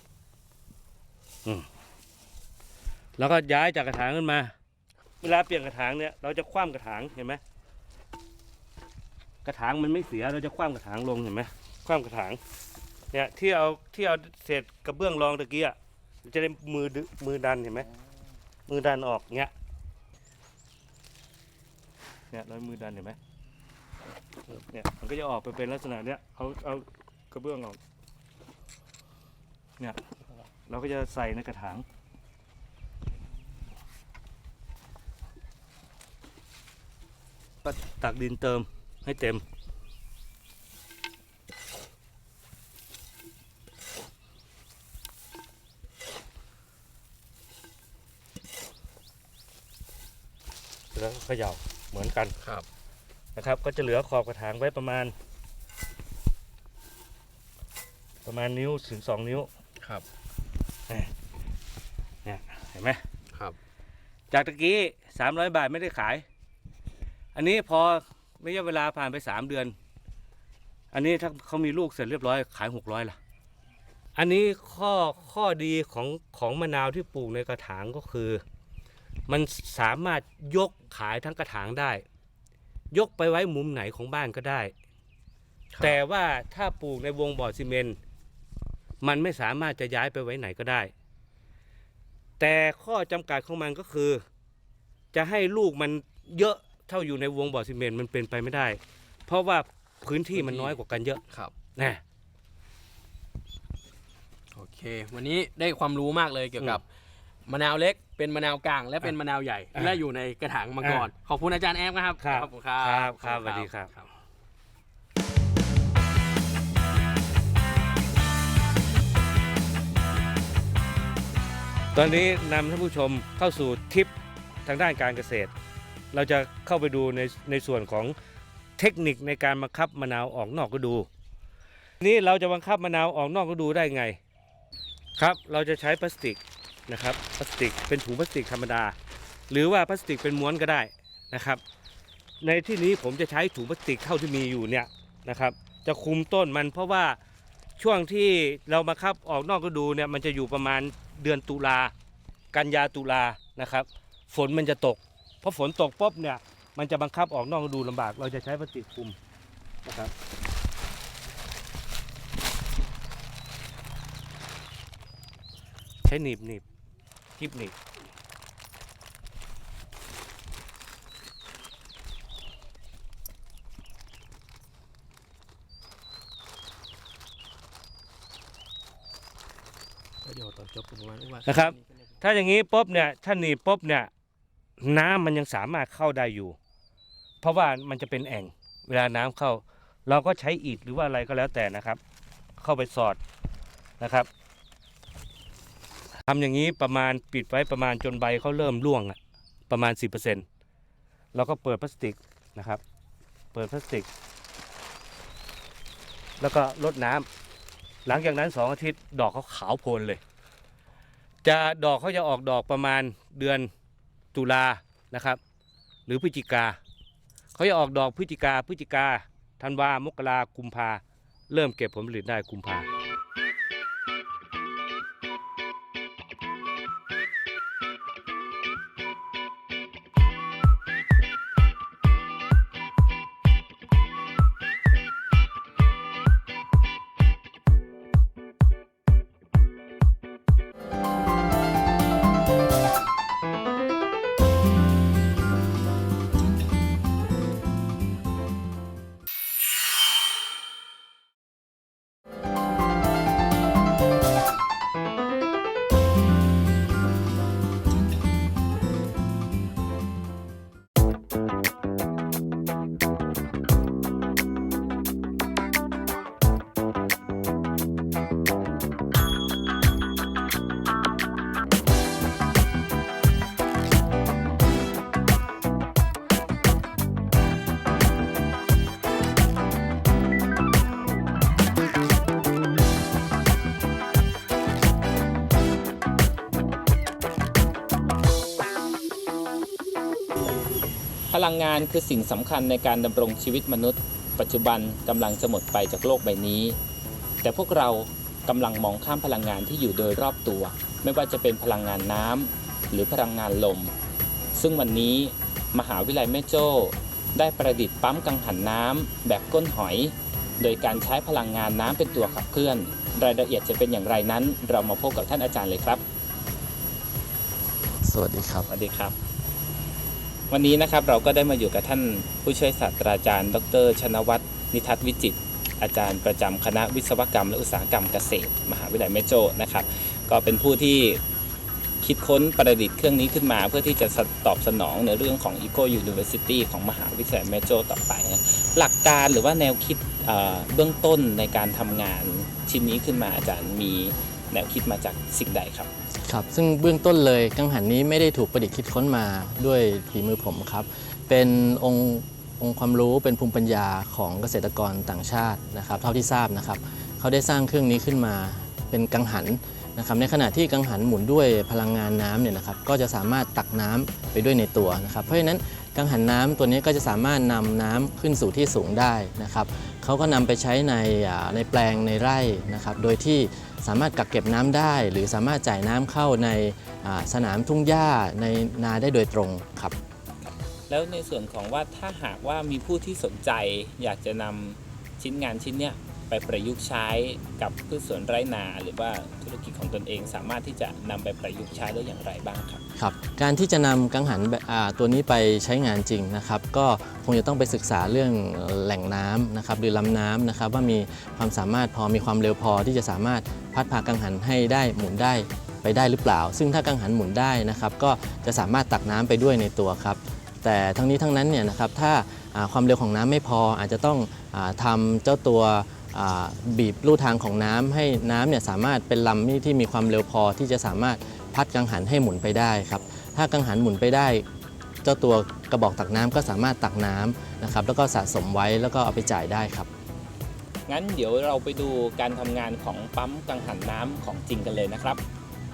อืมแล้วก็ย้ายจากกระถางขึ้นมา เวลาเปลี่ยนกระถางเนี่ย เราจะคว่ำกระถางเห็นไหมกระถางมันไม่เสียเราจะคว่ำกระถางลงเห็นไหมคว่ำกระถาง เนี่ยที่เอาที่เอาเศษกระเบื้องรองตะกี้อะมันจะได้มือดึมือดันเห็นไหมมือดันออกเงี้ยเนี่ยเรามือดันเห็นไหมเนี่ยมันก็จะออกไปเป็นลักษณะเนี้ยเอาเอากระเบื้องออกเนี่ยเราก็จะใส่ในกระถางก็ตักดินเติมให้เต็ม แล้วก็เขย่าเหมือนกันครับนะครับ ก็จะเหลือขอบกระถางไว้ประมาณ ประมาณนิ้วถึงสองนิ้วครับเนี่ยเห็นไหมครับ จากตะกี้สามร้อยบาทไม่ได้ขาย อันนี้พอระยะเวลาผ่านไปสามเดือน อันนี้ถ้าเขามีลูกเสร็จเรียบร้อยขายหกร้อยละอันนี้ข้อข้อดีของของมะนาวที่ปลูกในกระถางก็คือ มันสามารถยกขายทั้งกระถางได้ ยกไปไว้มุมไหนของบ้านก็ได้แต่ว่าถ้าปลูกในวงบ่อซีเมนต์มันไม่สามารถจะย้ายไปไว้ไหนก็ได้ แต่ข้อจำกัดของมันก็คือ จะให้ลูกมันเยอะเท่าอยู่ในวงบ่อซีเมนต์มันเป็นไปไม่ได้ เพราะว่าพื้นที่มันน้อยกว่ากันเยอะครับ นะ โอเค วันนี้ได้ความรู้มากเลยเกี่ยวกับมะนาวเล็ก เป็นมะนาวกลางและเป็นมะนาวใหญ่ อะและอยู่ในกระถางมังกรขอบคุณอาจารย์แอมนะครับครับขอบคุณครับครับครับขอณสวัสดีครับครับ ตอนนี้นำท่านผู้ชมเข้าสู่ทิปทางด้านการเกษตร เราจะเข้าไปดูในในส่วนของเทคนิคในการบังคับมะนาวออกนอกฤดู นี่เราจะบังคับมะนาวออกนอกฤดูได้ไง ครับ เราจะใช้พลาสติก นะครับพลาสติกเป็นถุงพลาสติกธรรมดา หรือว่าพลาสติกเป็นม้วนก็ได้นะครับ ในที่นี้ผมจะใช้ถุงพลาสติกเท่าที่มีอยู่เนี่ยนะครับ จะคุมต้นมันเพราะว่าช่วงที่เราบังคับออกนอกฤดูเนี่ยมันจะอยู่ประมาณเดือนตุลากันยาตุลานะครับ ฝนมันจะตกพอฝนตกปุ๊บเนี่ยมันจะบังคับออกนอกฤดูลำบาก เราจะใช้พลาสติกคุมนะครับใช้หนีบหนีบ กิบหนีบเดี๋ยวตอนจบประมาณว่านะครับ ถ้าอย่างนี้ปุ๊บเนี่ยถ้าหนีบปุ๊บเนี่ย น้ำมันยังสามารถเข้าได้อยู่ เพราะว่ามันจะเป็นแอ่งเวลาน้ำเข้า เราก็ใช้อิฐหรือว่าอะไรก็แล้วแต่นะครับ เข้าไปสอดนะครับ ทำอย่างนี้ประมาณปิดไว้ประมาณจนใบเขาเริ่มร่วงอะประมาณ 10%เราก็เปิดพลาสติกนะครับ เปิดพลาสติก แล้วก็ลดน้หลังจากนั้นสองอาทิตย์ดอกเขาขาวโพลนเลย จะดอกเขาจะออกดอกประมาณเดือนตุลานะครับ หรือพฤศจิกาเขาจะออกดอกพฤศจิกาพฤศจิกาธันวามกรากุมภาเริ่มเก็บผลผลิตได้กุมภา งงานคือสิ่งสำคัญในการดำรงชีวิตมนุษย์ ปัจจุบันกำลังจะหมดไปจากโลกใบนี้ แต่พวกเรากำลังมองข้ามพลังงานที่อยู่โดยรอบตัว ไม่ว่าจะเป็นพลังงานน้ำหรือพลังงานลม ซึ่งวันนี้มหาวิทยาลัยแม่โจ้ได้ประดิษฐ์ปั๊มกังหันน้ำแบบก้นหอย โดยการใช้พลังงานน้ำเป็นตัวขับเคลื่อน รายละเอียดจะเป็นอย่างไรนั้น เรามาพบกับท่านอาจารย์เลยครับ สวัสดีครับ สวัสดีครับ วันนี้นะครับเราก็ได้มาอยู่กับท่านผู้ช่วยศาสตราจารย์ ดร ชนวัฒน์นิทัศวิจิต อาจารย์ประจำคณะวิศวกรรม และอุตสาหกรรมเกษตร มหาวิทยาลัยแม่โจ้นะครับ ก็เป็นผู้ที่คิดค้นประดิษฐ์เครื่องนี้ขึ้นมา เพื่อที่จะตอบสนองในเรื่องของ Eco University ของมหาวิทยาลัยแม่โจ้ต่อไปนะหลักการหรือว่าแนวคิดเเบื้องต้นในการทำงานชิ้นนี้ขึ้นมาอาจารย์มีแนวคิดมาจากสิ่งใดครับ ครับซึ่งเบื้องต้นเลยกังหันนี้ไม่ได้ถูกประดิษฐ์คิดค้นมาด้วยฝีมือผมครับ เป็นองค์องค์ความรู้เป็นภูมิปัญญาของเกษตรกรต่างชาตินะครับ เท่าที่ทราบนะครับ เขาได้สร้างเครื่องนี้ขึ้นมาเป็นกังหันนะครับ ในขณะที่กังหันหมุนด้วยพลังงานน้ำเนี่ยนะครับ ก็จะสามารถตักน้ำไปด้วยในตัวนะครับ เพราะฉะนั้นกังหันน้ำตัวนี้ก็จะสามารถนำน้ำขึ้นสู่ที่สูงได้นะครับ เขาก็นำไปใช้ในในแปลงในไร่นะครับ โดยที่ สามารถกักเก็บน้ำได้ หรือสามารถจ่ายน้ำเข้าในสนามทุ่งหญ้าในนาได้โดยตรงครับ แล้วในส่วนของว่าถ้าหากว่ามีผู้ที่สนใจอยากจะนำชิ้นงานชิ้นเนี้ย ไปประยุกต์ใช้กับพืชสวนไร่นา หรือว่าธุรกิจของตนเอง สามารถที่จะนำไปประยุกต์ใช้ได้อย่างไรบ้างครับครับ การที่จะนำกังหันตัวนี้ไปใช้งานจริงนะครับ ก็คงจะต้องไปศึกษาเรื่องแหล่งน้ำนะครับหรือลำน้ำนะครับ ว่ามีความสามารถพอมีความเร็วพอที่จะสามารถพัดพากังหันให้ได้หมุนได้ไปได้หรือเปล่า ซึ่งถ้ากังหันหมุนได้นะครับ ก็จะสามารถตักน้ำไปด้วยในตัวครับ แต่ทั้งนี้ทั้งนั้นเนี่ยนะครับถ้าความเร็วของน้ำไม่พออาจจะต้องอาทำเจ้าตัว บีบลู่ทางของน้ำให้น้ำเนี่ยสามารถเป็นลำที่ที่มีความเร็วพอที่จะสามารถพัดกังหันให้หมุนไปได้ครับ ถ้ากังหันหมุนไปได้ เจ้าตัวกระบอกตักน้ำก็สามารถตักน้ำนะครับแล้วก็สะสมไว้แล้วก็เอาไปจ่ายได้ครับ งั้นเดี๋ยวเราไปดูการทำงานของปั๊มกังหันน้ำของจริงกันเลยนะครับ